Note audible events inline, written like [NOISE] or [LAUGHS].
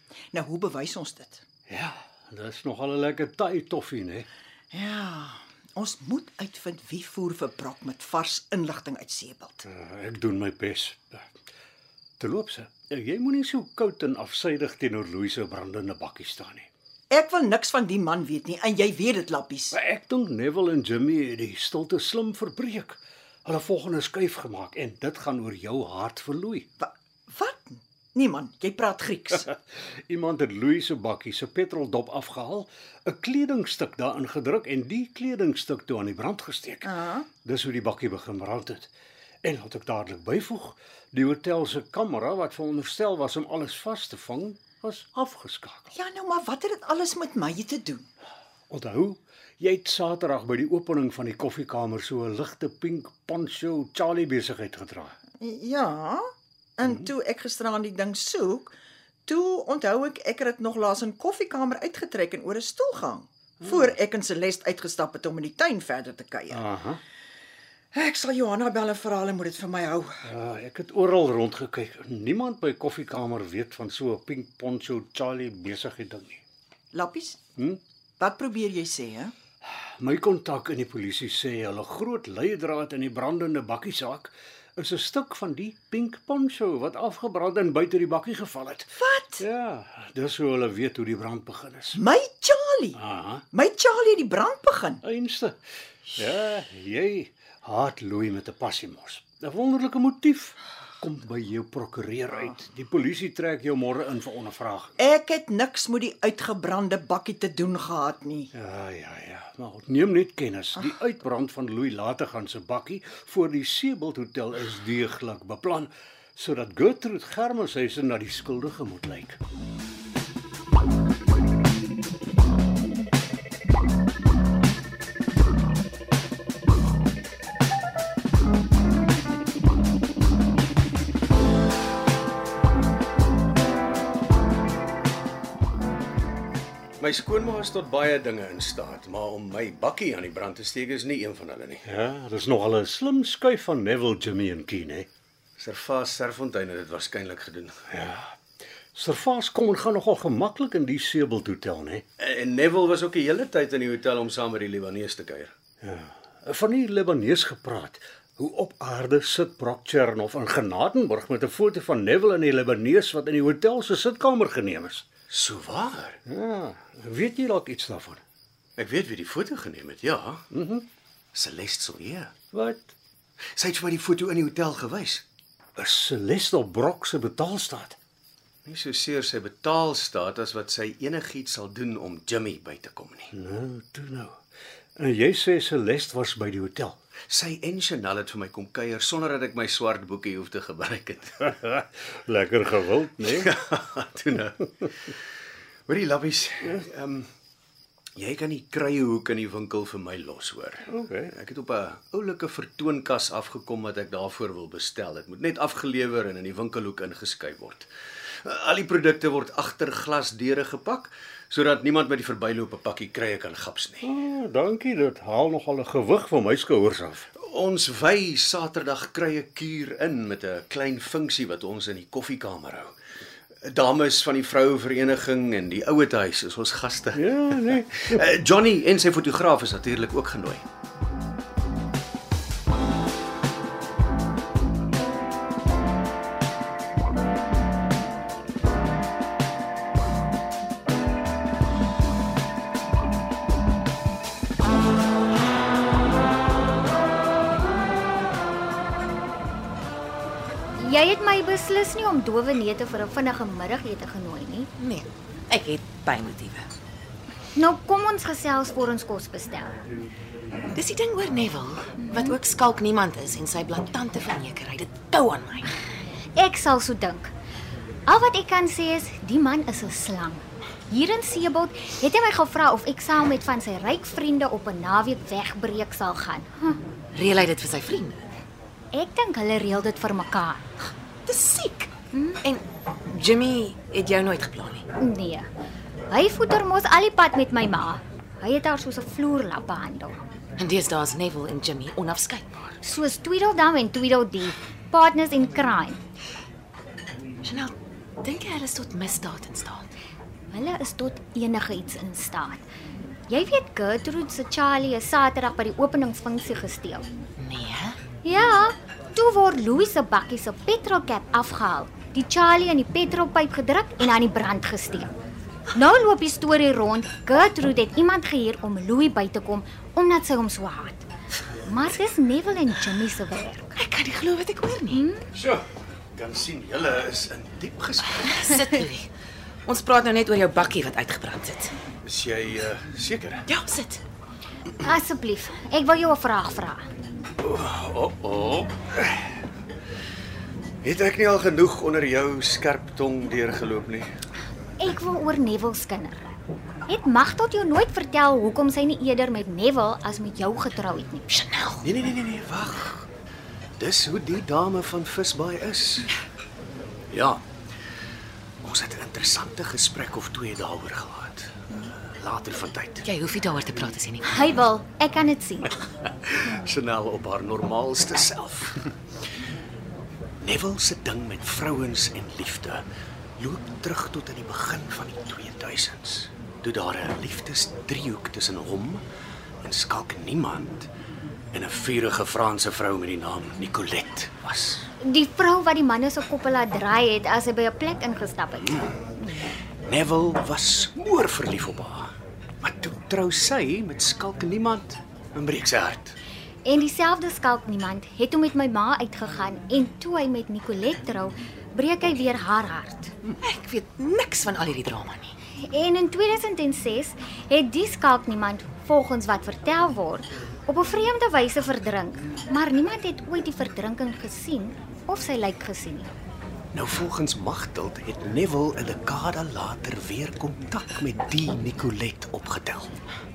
Nou hoe bewys ons dit? Ja, dis nogal 'n lekker taai toffie, né? Ja, ons moet uitvind wie voer vir Brok met vars inligting uit Seebald. Eh, Ek doen my bes. Terloops, eh, jy moenie so koud en afsydig teenoor Louise se brandende bakkie staan nie. Ek wil niks van die man weet nie en jy weet dit lappies. Maar Ek dink Neville en Jimmy het die stilte slim verbreek. Hulle volgende skuif gemaak en dit gaan oor jou hart verloei. Wa wat? Nee man, jy praat Grieks. Iemand het Louis se bakkie se petroldop afgehaal, 'n kledingstuk daarin gedruk en die kledingstuk toe aan die brand gesteek. Ah. Dis hoe die bakkie begin brand het. En laat ek dadelik byvoeg, die hotel se kamera wat veronderstel was om alles vas te vang, was afgeskakel. Ja nou, maar wat het dit alles met my te doen? Onthou, jy het Saterdag by die opening van die koffiekamer so 'n ligte pink poncho Charlie besigheid gedra. Ja. En Mm. toe ek gisteraan die ding soek, toe onthou ek ek het dit nog laas in koffiekamer uitgetrek en oor 'n stoel gehang Ah. voor ek in Celeste uitgestap het om in die tuin verder te kuier. Aha. Ek sal Johanna bel en vra hulle moet dit vir my hou. Ja, ek het oral rondgekyk. Niemand by koffiekamer weet van so 'n pink poncho Charlie besigheid ding nie. Lappies? Hm? Wat probeer jy sê, hè? My kontak in die polisie sê hulle groot leidraad in die brandende bakkie saak is 'n stuk van die pink poncho wat afgebrand en buite die bakkie geval het. Wat? Ja, dis hoe hulle weet hoe die brand begin is. My Charlie. Aha, My Charlie het die brand begin. einste. Ja, jy haat Louis met 'n passie mos. 'n Wonderlike motief kom by jou prokureur uit. Die polisie trek jou môre in vir ondervraging. Ek het niks met die uitgebrande bakkie te doen gehad nie. Ja, ja, ja. Maar neem net kennis. Die uitbrand van Louis later gaan se bakkie voor die Seebald Hotel is deeglik beplan sodat Gertrude Germeshuisen na die skuldige moet lyk. My skoonma is tot baie dinge in staat, maar om my bakkie aan die brand te steek is nie een van hulle nie. Ja, dis nogal 'n slim skuif van Neville Jimmy en Keen, hè. Servaas Serfontein het dit waarskynlik gedoen. Ja. Servaas kom en gaan nogal gemaklik in die Seebald Hotel, hè. En Neville was ook die hele tyd in die hotel om saam met die Libanees te kuier. Ja. Van die Libanees gepraat. Hoe op aarde sit Brock Chernoff in Genadenburg met 'n foto van Neville en die Libanees wat in die hotel se sitkamer geneem is. Sou waar. Ja, weet jy dalk iets daarvan? Ek weet wie die foto geneem het, ja. Mhm. Mm Celeste Silje. Wat? Sy het vir my die foto in die hotel gewys. Is Celeste op Brock se betaalstaat? Nie so seer sy betaalstaat as wat sy enigiets sal doen om Jimmy by te kom nie. Nou, toe nou. En jy sê Celeste was by die hotel. Sy en Chanel het vir my kom kuier sonder dat ek my swart boekie hoef te gebruik het. [LAUGHS] Lekker gewild, [LAUGHS] né? Nee? Toe nou. Hoorie Lappies, ehm um, jy kan die kruiehoek in die winkel vir my los hoor. Okay. Ek het op 'n oulike vertoonkas afgekom wat ek daarvoor wil bestel. Dit moet net afgelewer en in die winkelhoek ingeskuif word. Eh, Al die produkte word agter glasdeure gepak sodat niemand by die verbyloop 'n pakkie krye kan gaps nie. Oh, dankie, dit haal nogal 'n gewig van my skouers af. Ons wy Saterdag krye kuur in met 'n klein funksie wat ons in die koffiekamer hou. Dames van die vrouevereniging en die ouetehuis is ons gaste. Ja, nee. Eh, Johnny en sy fotograaf is natuurlik ook genooi. Jy het my beslis nie om dowe neete vir 'n vinnige middagete genooi nie. Nee, ek het pynmotiewe. Nou kom ons gesels voor ons kos bestel. Dis die ding oor Neville wat ook skalk niemand is en sy blaatante vernekerheid. Dit tou aan my. Ek sal so dink. Al wat ek kan sê is die man is 'n slang. Hier in Seebald het hy my gevra of ek saam met van sy ryk vriende op 'n naweek wegbreek sal gaan. Hm, Reël hy dit vir sy vriende? ek dink hulle reël dit vir mekaar. Dis siek. Hmm? En Jimmy het jou nooit geplan nie. Nee. Hy voeder mos al die pad met my ma. Hy het haar soos 'n vloerlap behandel. En deesdae is Neville en Jimmy onafskeidbaar. soos Tweedledum en Tweedledee, partners in crime. Chanel, dink jy hulle is tot misdaad in staat? Hulle is tot enige iets in staat. Jy weet Gertrude se Charlie is Saterdag by die openingsfunksie gesteel. Nee. hè? Ja, toe word Louis se bakkie se petrolkap afgehaal, die Charlie in die petrolpyp gedruk en aan die brand gesteek. Nou loop die storie rond, Gertrude het iemand gehuur om Louis by te kom omdat sy hom so haat. Maar dis Neville en Jimmy se werk. Ek kan nie glo wat ek hoor nie. So, kan sien julle is in diep gesprek. Sit Louis. Ons praat nou net oor jou bakkie wat uitgebrand het. Is jy uh, seker? Ja, sit. Asseblief, ek wil jou 'n vraag vra. O, oh, o. Oh. Het ek nie al genoeg onder jou skerp tong deurgeloop nie? Ek wil oor Neville se kinders. Het Magtot jou nooit vertel hoekom sy nie eerder met Neville as met jou getrou het nie? Chanel. Nee nee nee nee, nee wag. Dis hoe die dame van Visbaai is. Ja. Ons het 'n interessante gesprek of twee daaroor gehad. Later van tyd. Jy hoef nie daaroor te praat as jy nie. Hy wil, ek kan dit sien. Chanel op haar normaalste self. Neville se ding met vrouens en liefde loop terug tot aan die begin van die 2000s. Toe daar 'n liefdesdriehoek tussen hom en skalk niemand en 'n vurige Franse vrou met die naam Nicolette was. Die vrou wat die manne se koppe laat draai het as hy by 'n plek ingestap het. Neville was moer verlief op haar. Maar toe trou sy met skalk niemand en breek sy hart. En dieselfde skalk niemand het hom met my ma uitgegaan en toe hy met Nicolette trou, breek hy weer haar hart. Ek weet niks van al hierdie drama nie. En in 2006 het die skalk niemand volgens wat vertel word op 'n vreemde wyse verdrink, maar niemand het ooit die verdrinking gesien of sy lijk gesien nie. Nou volgens Magdalt het Neville 'n dekade later weer kontak met die Nicolette opgetel.